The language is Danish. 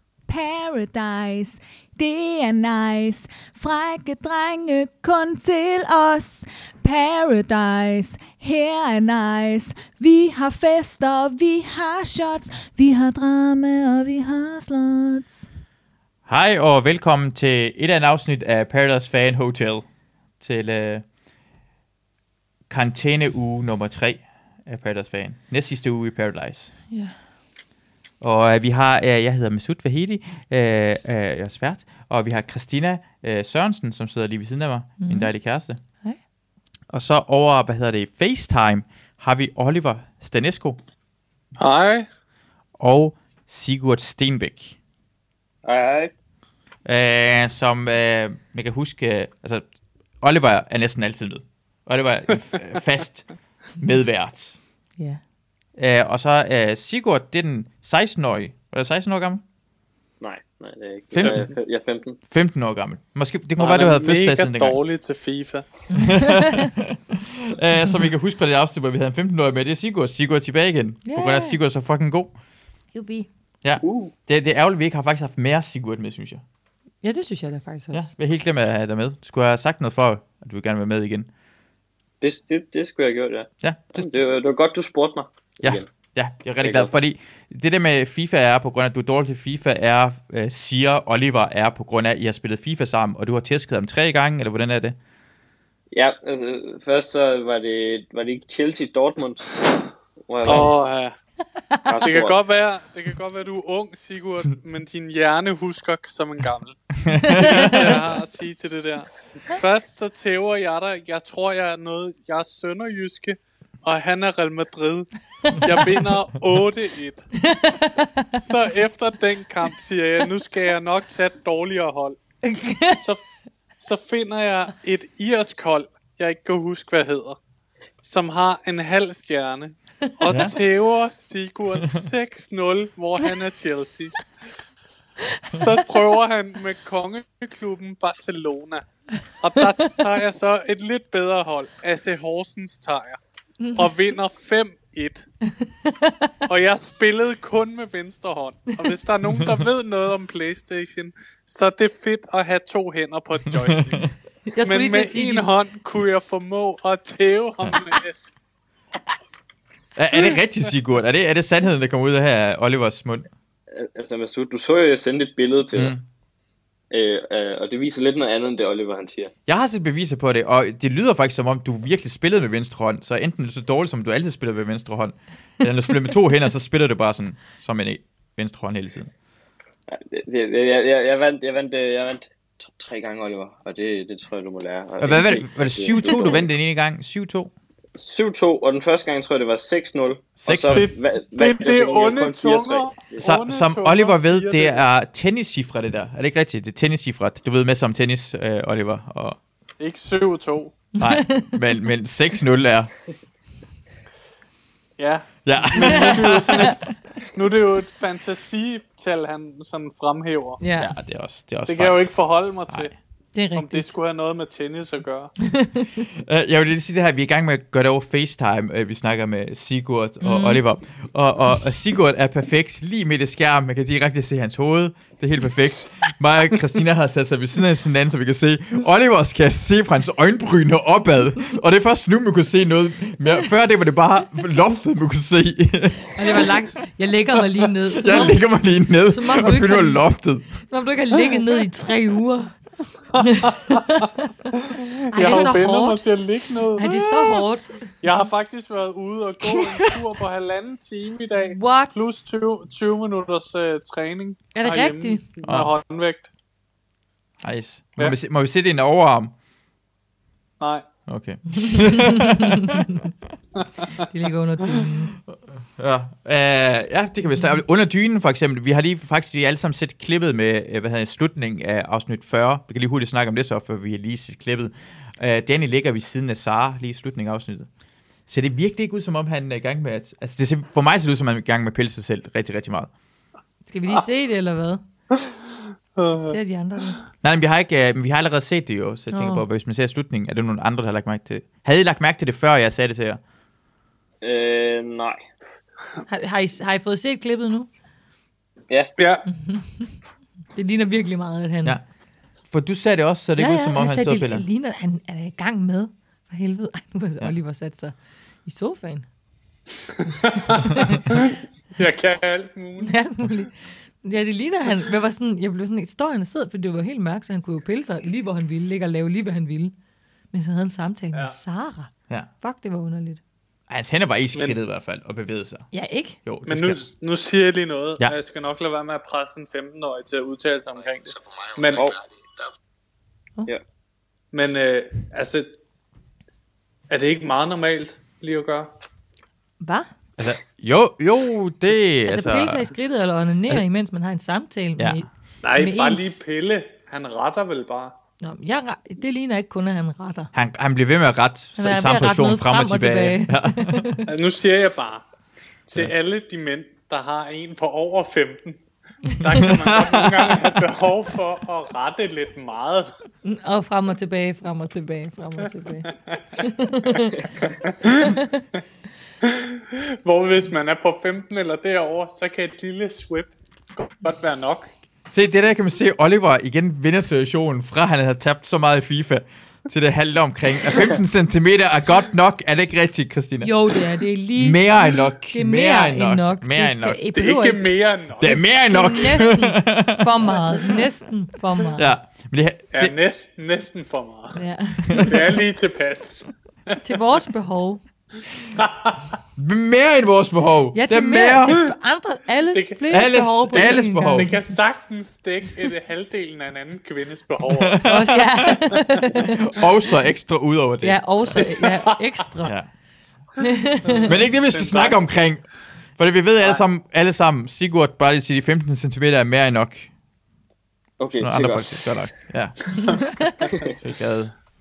Paradise, det er nice. Frække drenge kun til os. Paradise, her er nice. Vi har fester, vi har shots. Vi har drama, og vi har slots. Hej og velkommen til et andet afsnit af Paradise Fan Hotel. Til øh, karantæneuge nummer 3 af Paradise Fan. Næst sidste uge i Paradise. Ja. Og øh, vi har, øh, jeg hedder Masud Vahedi, øh, øh, jeg er svært, og vi har Christina øh, Sørensen, som sidder lige ved siden af mig, mm. min dejlige kæreste. Hej. Og så over, hvad hedder det, FaceTime, har vi Oliver Stanesco Hej. og Sigurd Stenbæk. Hej, hej. Øh, som øh, man kan huske, øh, altså Oliver er næsten altid med. Oliver er en f- fast medvært. Ja. Øh, og så øh, Sigurd, det er den 16-årige. Var jeg 16 år gammel? Nej, nej, det er ikke. Fem- Jeg, er- jeg er 15. 15 år gammel. Måske, det kunne være, du havde fødselsdag siden mega dengang. dårlig til FIFA. Øh, som I kan huske fra det afsnit, hvor vi havde en 15-årig med, det er Sigurd. Sigurd er tilbage igen. Yeah. På grund af, at Yeah. Sigurd er så fucking god. Jubi. Uh, Det, det er ærgerligt, at vi ikke har faktisk haft mere Sigurd med, synes jeg. Ja, det synes jeg da faktisk også. Ja, jeg er helt glemt at have dig med. Du skulle have sagt noget for, at du vil gerne være med igen. det, det, det skulle jeg have gjort, ja. Ja, det, Det, var- det var godt, du spurgte mig. Ja. Igen. Ja, jeg er Det rigtig er glad, godt. fordi det der med FIFA er, på grund af, at du er dårlig til FIFA, er, øh, siger Oliver, er på grund af, at I har spillet FIFA sammen, og du har tæsket ham tre gange, eller hvordan er det? Ja, altså, først så var det, var det ikke Chelsea Dortmund. Hvor jeg var Åh, ja. ret det, kan stor. godt være, det kan godt være, du er ung, Sigurd, men din hjerne husker som en gammel. Det er så jeg har at sige til det der. Først så tæver jeg dig. Jeg tror, jeg er noget... Jeg er sønderjyske, og han er Real Madrid. Jeg vinder 8-1. Så efter den kamp siger jeg, nu skal jeg nok tage et dårligere hold. Så, så finder jeg et irsk hold, jeg ikke kan huske, hvad hedder, som har en halv stjerne. Og Ja. ja. tæver Sigurd 6-0, hvor han er Chelsea. Så prøver han med kongeklubben Barcelona. Og der tager jeg så et lidt bedre hold, AC Horsens tager jeg, og vinder 5-1. Og jeg spillede kun med venstre hånd. Og hvis der er nogen, der ved noget om Playstation, så er det fedt at have to hænder på et joystick. Jeg skulle Men lige til med at sige, en din- hånd kunne jeg formå at tæve ham med S. Er, er det rigtigt, Sigurd? Er det, er det sandheden, der kommer ud af her af Olivers mund? Altså, Masud, du så jo, jeg sendte et billede til Mm. dig. Øh, øh, og det viser lidt noget andet, end det Oliver han siger. Jeg har set beviser på det, og det lyder faktisk som om, du virkelig spillede med venstre hånd, så enten er det så dårligt, som du altid spiller med venstre hånd, eller når du spiller med to hænder, så spiller du bare sådan, som en e- venstre hånd hele tiden. Ja, det- det- Jeg, jeg, jeg, jeg, vandt, jeg, vandt, øh, jeg vandt t- tre gange, Oliver, og det, det tror jeg, du må lære. Og Hvad var det? Var det 7-2, du vandt den ene gang? 7-2? 7-2, og den første gang tror jeg, det var 6-0. Og så 6-0. va- vandt jeg til Det, det er gengæld onde kun 4-3. tunger. Så, Onde som tunger Oliver siger ved, det det. er tenniscifre, det der. Er det ikke rigtigt? Det er tenniscifre. Du ved med som tennis, øh, Oliver. Og, Ikke 7-2. nej, men, men 6-0 er... Ja, Ja. nu er det jo et fantasital, han sådan fremhæver. Ja, ja, det er også, det er også Det kan jeg jo ikke forholde mig til, det er om det rigtigt. skulle have noget med tennis at gøre. Øh, jeg vil lige sige det her, vi er i gang med at gøre det over FaceTime. Øh, vi snakker med Sigurd og Mm. Oliver. Og, og, og Sigurd er perfekt, lige midt i skærmen. Man kan direkte se hans hoved. Det er helt perfekt. Mig og Christina har sat sig ved siden af hinanden, så vi kan se. Oliver skal se fra hans øjenbryn og opad. Og det er først nu, man kunne se noget. Mere. Før det var det bare loftet, man kunne se. Og det var langt. Jeg lægger mig lige ned. Som Jeg om, ligger mig lige ned Som om du og ikke fylder har- loftet. som om du ikke har ligget ned i tre uger. Ej, Jeg det er har så jo vendet mig hårdt. til at ligge ned. Ej, det er så hårdt. Jeg har faktisk været ude og gå en tur på halvanden time i dag. What? Plus 20, 20 minutters uh, træning. Er det herhjemme rigtigt? Med Ah. håndvægt. Nice. Må, Ja. vi se, må vi se din overarm? Nej. Okay. Det ligger under dynen. Ja, øh, ja det kan vi snakke om. Under dynen for eksempel, vi har lige faktisk lige alle sammen set klippet med, øh, hvad hedder det, slutningen af afsnit 40. Vi kan lige hurtigt snakke om det så, for vi har lige set klippet. Øh, Danny ligger ved siden af Sara lige i slutningen af afsnittet. Så det virkelig ikke ud som om, han er i gang med at... Altså det ser, for mig ser det ud som, om han er i gang med at pille sig selv rigtig, rigtig meget. Skal vi lige se det, eller hvad? Uh, Ser de andre det? Nej, men vi har, ikke, øh, men vi har allerede set det jo, så jeg tænker Nå. på, hvis man ser slutningen, er det nogle andre, der har lagt mærke til det? Havde I lagt mærke til det, før jeg sagde det til jer? Øh, nej. Har, har, I, har I fået set klippet nu? Ja, Det ligner virkelig meget, at han... Ja. For du sagde det også, så det ikke ud som om, jeg han sagde, stod og det pillede. ligner, at han er i gang med. For helvede. Ej, nu har Ja. Oliver sat sig i sofaen. jeg kan alt muligt. Ja, alt muligt. Ja, det ligner at han. Jeg var sådan, jeg blev sådan, står han og sidder, for det var helt mørkt, så han kunne jo pille sig lige, hvor han ville, ligge og lave lige, hvad han ville. Men så havde han en samtale ja. med Ja. Sara. Ja. Fuck, det var underligt. Ej, Hans hænder var i skridtet Men- i hvert fald, og bevægede sig. Ja, ikke? Jo, det Men skal. nu, nu siger jeg lige noget, Ja. ja. og jeg skal nok lade være med at presse en 15-årig til at udtale sig omkring det. Men, Og, men øh, altså, er det ikke meget normalt lige at gøre? Hvad? Altså, jo, jo, det... Altså, altså pille sig i skridtet eller onanere, altså, imens man har en samtale Ja. ja. med... Nej, Med bare ens- lige pille. Han retter vel bare. Nå, men jeg, re- det ligner ikke kun, at han retter. Han, han blev ved med at rette Han er s- ved samme at rette person noget frem og tilbage. Altså, Nu siger jeg bare, til alle de mænd, der har en på over 15, der kan man godt nogle gange have behov for at rette lidt meget. Og frem og tilbage, frem og tilbage, frem og tilbage. Hvor hvis man er på 15 eller derover, så kan et lille swip godt være nok. Se, det der kan man se, Oliver igen vinder situationen, fra han havde tabt så meget i FIFA, til det halvt omkring. Er 15 cm er godt nok, er det ikke rigtigt, Christina? Jo, det er, det er lige... Mere end nok. det er mere, end nok. Mere end skal- nok. I Det behøver er ikke mere end nok. Det er mere end Det er nok. Næsten for meget. Næsten for meget. Ja. Ja, men det, her- Ja, det, næsten, næsten for meget. Ja. Det er lige tilpas. til vores behov. mere end vores behov. Ja, det er til mere. mere. Til andre, alles, Det kan- flere alles- behov på alles én behov. gang. Det kan sagtens dække et halvdelen af en anden kvindes behov. også. Også, ja. Og så ekstra ud over det. ja, også ja, ekstra. Ja. Men det er ikke det, vi skal snakke omkring. For det, vi ved alle sammen, alle sammen, Sigurd bare lige siger, de 15 cm er mere end nok. okay, Når det er andre folk godt. siger, godt nok. Ja. Det er gade.